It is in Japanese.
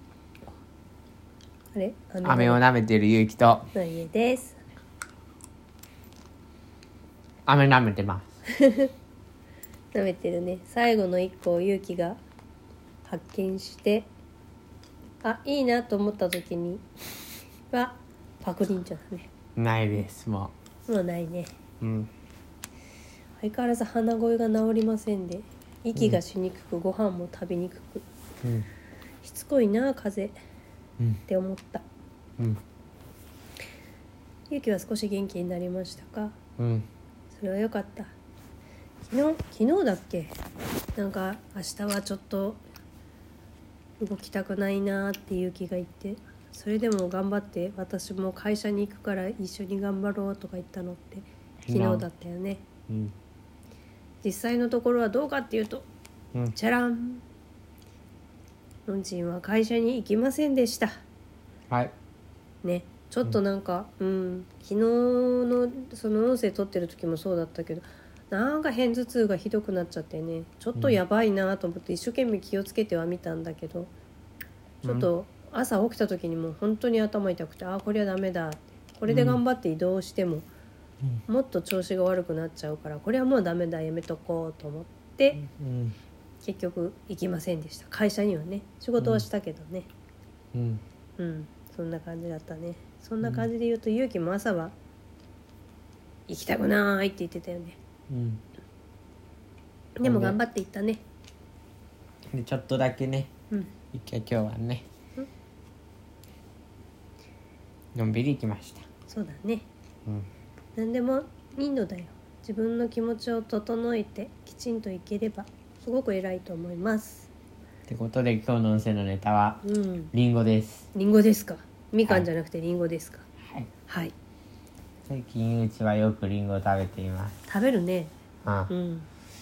あれ、あの飴を舐めてるゆうきと、のゆです。飴舐めてま舐めてるね。最後の一個をゆうきが発見して、あ、いいなと思った時にはパクリンチョだね。す。ないです、ももうないね。う。うん。相変わらず鼻声が治りませんで、息がしにくく、ご飯も食べにくく、うん。しつこいな風邪うんっ。て思った。うん。ゆうきは少し元気になりましたか？うん。それは良かった昨日昨日だっけなんか明日はちょっと動きたくないなーっていう気が言ってそれでも頑張って私も会社に行くから一緒に頑張ろうとか言ったのって昨日だったよねうん。実際のところはどうかっていうとうん。じゃらんのんちんは会社に行きませんでしたはい。ねちょっとなんかうん、昨日のその音声撮ってる時もそうだったけどなんか片頭痛がひどくなっちゃってねちょっとやばいなと思って一生懸命気をつけてはみたんだけどちょっと朝起きた時にもう本当に頭痛くてああこれはダメだってこれで頑張って移動しても、もっと調子が悪くなっちゃうからこれはもうダメだやめとこうと思って、うん。結局行きませんでした会社にはね仕事はしたけどね、うん。うんそんな感じだったねそんな感じで言うと、ゆうきも朝は「行きたくない」って言ってたよねうん。でも頑張って行ったねで、ちょっとだけね、うん一回今日はね。のんびり行きました。そうだねうん。何でもインドだよ自分の気持ちを整えてきちんと行ければすごく偉いと思いますってことで、今日の音声のネタは、うんりんごです。りんごですかみかんじゃなくてりんごですかはい。はい最近、うちはよくりんごを食べています。食べるねうんう。ん